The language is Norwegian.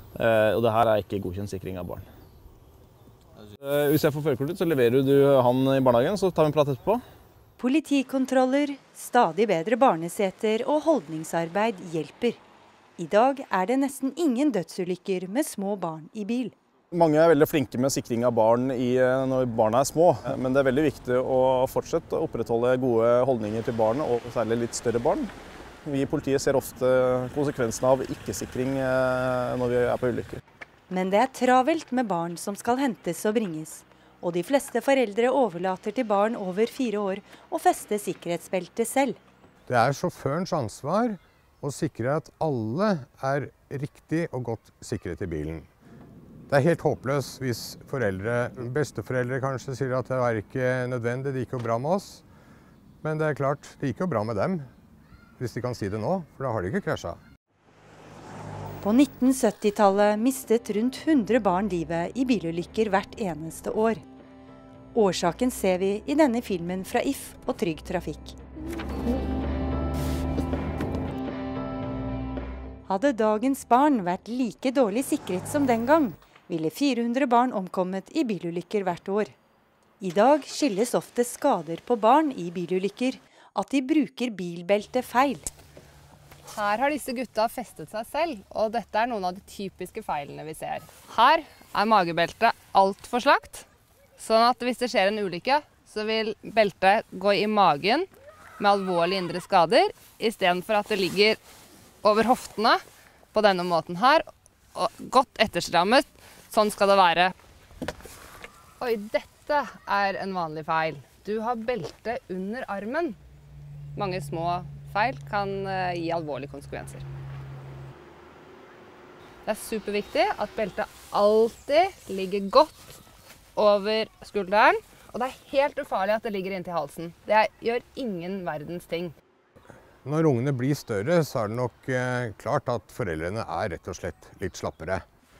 Eh, og det her er ikke godkjent sikring av barn. Eh, hvis jeg får førerkortet, så leverer du han i barnehagen, så tar vi en prat etterpå. Politikontroller, stadig bedre barneseter og holdningsarbeid hjelper. I dag er det nesten ingen dødsulykker med små barn i bil. Mange er veldig flinke med sikring av barn i, eh, når barna er små, men det er veldig viktig å fortsette å opprettholde gode holdninger til barn, og særlig litt større barn. Vi i politiet ser ofte konsekvensene av ikke-sikring eh, når vi er på ulykker. Men det er travelt med barn som skal hentes og bringes. Og de fleste foreldre overlater til barn over fire år å feste sikkerhetsbeltet selv. Det er sjåførens ansvar å sikre at alle er riktig og godt sikret i bilen. Det er helt håpløst hvis foreldre, besteforeldre kanskje sier at det var ikke nødvendig, det gikk jo bra med oss. Men det er klart, det gikk jo bra med dem, hvis de kan si det nå, for da har de ikke krasja. På 1970-tallet mistet rundt 100 barn livet i bilulykker hvert eneste år. Årsaken ser vi i denne filmen fra If og Trygg Trafikk. Hadde dagens barn vært like dårlig sikret som den gang, ville 400 barn omkommet i bilulykker hvert år. I dag skyldes ofte skader på barn i bilulykker at de bruker bilbelte feil. Her har disse gutta festet seg selv, og dette er noen av de typiske feilene vi ser. Her er magebeltet altfor slakt, sånn at hvis det skjer en ulykke, så vil beltet gå i magen med alvorlige indre skader, istedenfor at det ligger over hoftene på denne måten her, og godt etterstrammet. Sånn skal det være. Oi, dette er en vanlig feil. Du har belte under armen. Mange små feil kan eh, gi alvorlige konsekvenser. Det er superviktig at beltet alltid ligger godt over skulderen. Og det er helt ufarlig at det ligger inntil halsen. Det gjør ingen verdens ting. Når ungene blir større, så er det nok eh, klart at foreldrene er rett og slett litt slappere.